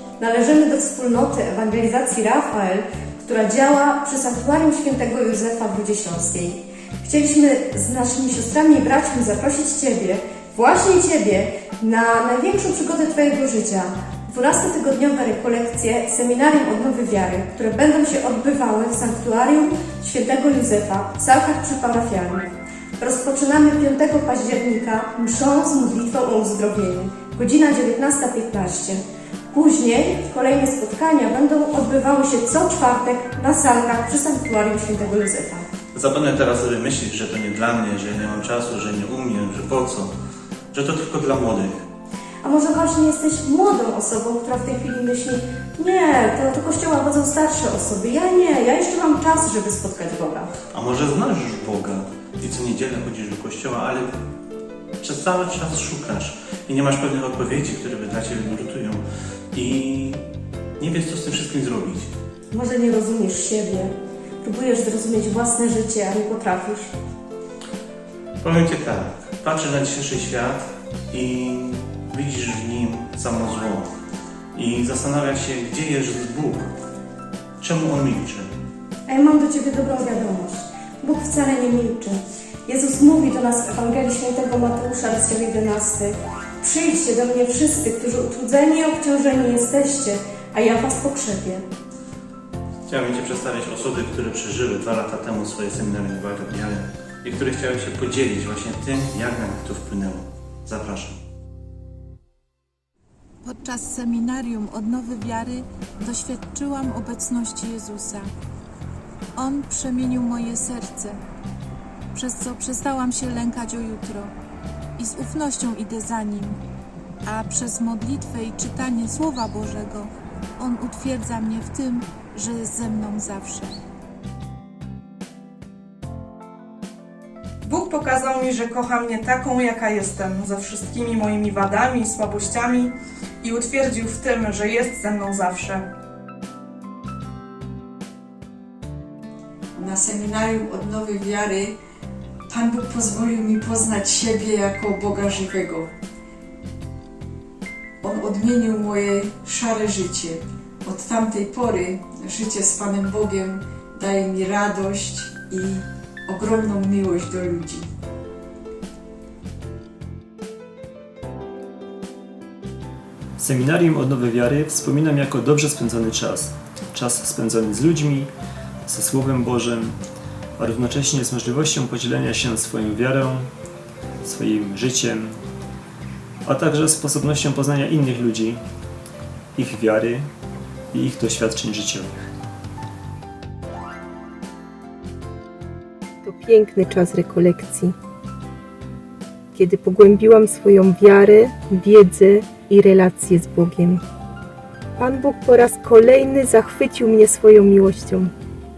Należymy do wspólnoty ewangelizacji Rafael, która działa przy Sanktuarium Świętego Józefa w Śląskiej. Chcieliśmy z naszymi siostrami i braćmi zaprosić Ciebie, właśnie Ciebie, na największą przygodę Twojego życia. 12-tygodniowe rekolekcje Seminarium Odnowy Wiary, które będą się odbywały w Sanktuarium Świętego Józefa w Salkach Przyparafialnych. Rozpoczynamy 5 października mszą z modlitwą o uzdrowieniu, godzina 19.15. Później kolejne spotkania będą odbywały się co czwartek na salkach przy Sanktuarium Świętego Józefa. Zapewne teraz sobie myślisz, że to nie dla mnie, że nie mam czasu, że nie umiem, że po co, że to tylko dla młodych. A może właśnie jesteś młodą osobą, która w tej chwili myśli, nie, to do kościoła chodzą starsze osoby, ja nie, ja jeszcze mam czas, żeby spotkać Boga. A może znasz już Boga i co niedzielę chodzisz do kościoła, ale przez cały czas szukasz i nie masz pewnych odpowiedzi, które by dla Ciebie nurtują i nie wiesz, co z tym wszystkim zrobić. Może nie rozumiesz siebie, próbujesz zrozumieć własne życie, a nie potrafisz. Powiem Ci tak, patrzysz na dzisiejszy świat i widzisz w nim samo zło i zastanawiasz się, gdzie jest Bóg, czemu On milczy. A ja mam do Ciebie dobrą wiadomość. Bóg wcale nie milczy. Jezus mówi do nas w Ewangelii Świętego Mateusza, rozdział 11. Przyjdźcie do mnie wszyscy, którzy utrudzeni i obciążeni jesteście, a ja Was pokrzepię. Chciałem Ci przedstawić osoby, które przeżyły dwa lata temu swoje seminarium Wiary i które chciały się podzielić właśnie tym, jak na nich to wpłynęło. Zapraszam. Podczas seminarium odnowy wiary doświadczyłam obecności Jezusa. On przemienił moje serce, przez co przestałam się lękać o jutro i z ufnością idę za nim. A przez modlitwę i czytanie Słowa Bożego On utwierdza mnie w tym, że jest ze mną zawsze. Bóg pokazał mi, że kocha mnie taką, jaka jestem, ze wszystkimi moimi wadami i słabościami i utwierdził w tym, że jest ze mną zawsze. Na seminarium odnowy wiary Pan Bóg pozwolił mi poznać siebie jako Boga żywego. On odmienił moje szare życie. Od tamtej pory życie z Panem Bogiem daje mi radość i ogromną miłość do ludzi. Seminarium Odnowy Wiary wspominam jako dobrze spędzony czas. Czas spędzony z ludźmi, ze Słowem Bożym, a równocześnie z możliwością podzielenia się swoją wiarą, swoim życiem, a także sposobnością poznania innych ludzi, ich wiary i ich doświadczeń życiowych. To piękny czas rekolekcji, kiedy pogłębiłam swoją wiarę, wiedzę i relacje z Bogiem. Pan Bóg po raz kolejny zachwycił mnie swoją miłością.